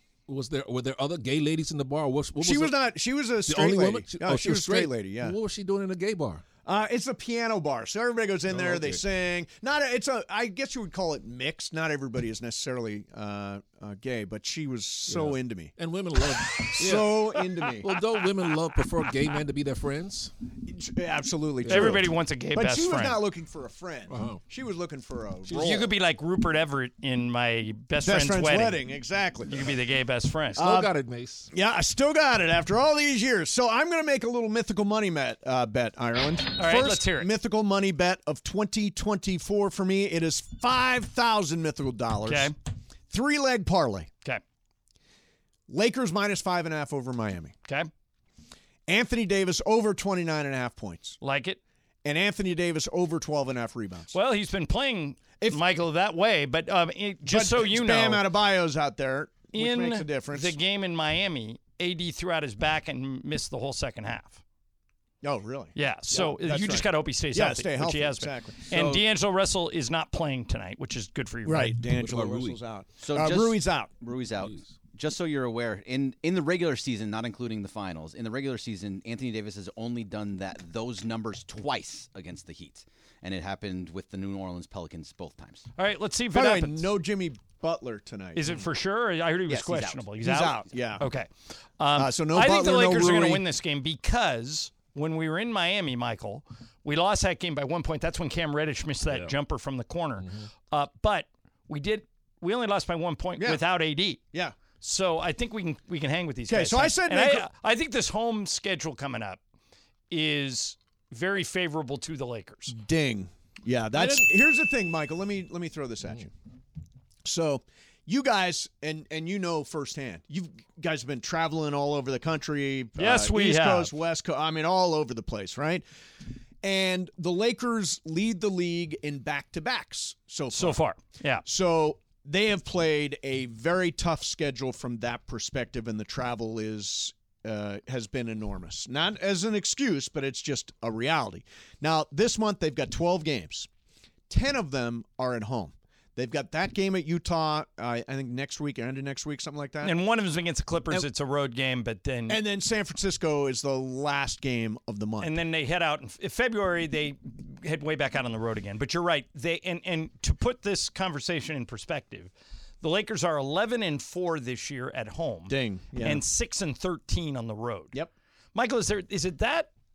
Was there were there other gay ladies in the bar? What, what she was was the- not, she was a the straight only lady. woman? She- No, oh, she was a straight straight lady, yeah. What was she doing in a gay bar? Uh, it's a piano bar, so everybody goes in Oh, there. They okay. sing. Not a, it's a. I guess you would call it mixed. Not everybody is necessarily uh, uh, gay, but she was so Yeah. into me. And women love so into me. Well, don't women love prefer gay men to be their friends? Absolutely. true. Everybody wants a gay but best she was friend. not looking for a friend. Uh-huh. She was looking for a She- role. You could be like Rupert Everett in my best, Best friend's, friend's wedding. wedding, exactly. You could be the gay best friend. Uh, Mace. Yeah, I still got it after all these years. So I'm going to make a little mythical money bet, uh, bet Ireland. All right, 1st let's hear it. mythical money bet of 2024 for me. It is 5,000 mythical dollars. Okay. Three leg parlay. Okay. Lakers minus five and a half over Miami. Okay. Anthony Davis over 29 and a half points. Like it. And Anthony Davis over 12 and a half rebounds. Well, he's been playing Michael that way, but um, it- just But so you know, Bam Adebayo's out there, which in makes a difference. the game in Miami, AD threw out his back and missed the whole second half. oh, really? Yeah, so uh, that's you just right. got to hope he stays yeah, healthy, stay healthy. which he has been. Exactly. And So- D'Angelo Russell is not playing tonight, which is good for you, right? D'Angelo Rui. Russell's out. So Uh, just, Rui's out. Rui's out. Just so you're aware, in in the regular season, not including the finals, in the regular season, Anthony Davis has only done that those numbers twice against the Heat, and it happened with the New Orleans Pelicans both times. All right, let's see if By it the way, happens. no Jimmy Butler tonight. Is it for sure? I heard he was Mm. Yes, he's out. questionable. He's out, yeah. Okay. Um, Uh, so no I think the Butler, no Lakers are going Rui. to win this game because when we were in Miami, Michael, we lost that game by one point. That's when Cam Reddish missed that jumper from the corner. Mm-hmm. Uh, but we did. We only lost by one point Yeah. without AD. Yeah. So I think we can we can hang with these Okay, guys. so I said And make I, a- I think this home schedule coming up is very favorable to the Lakers. Mm. Ding. Yeah, that's here's the thing, Michael. Let me let me throw this at you. So you guys and and you know firsthand. You guys have been traveling all over the country. uh, Yes, we East have. Coast, West Coast. I mean, all over the place, right? And the Lakers lead the league in back to backs so far. So far, yeah. So they have played a very tough schedule from that perspective, and the travel is uh, has been enormous. Not as an excuse, but it's just a reality. Now this month they've got 12 games. Ten of them are at home. They've got that game at Utah. Uh, I think next week, end of next week, something like that. And one of them is against the Clippers. And- it's a road game, but then And then San Francisco is the last game of the month. and then they head out in F- February. They head way back out on the road again. But you're right. They and and to put this conversation in perspective, the Lakers are 11 and four this year at home. Ding. Yeah. And six and 13 on the road. Yep. Michael, is there is it that?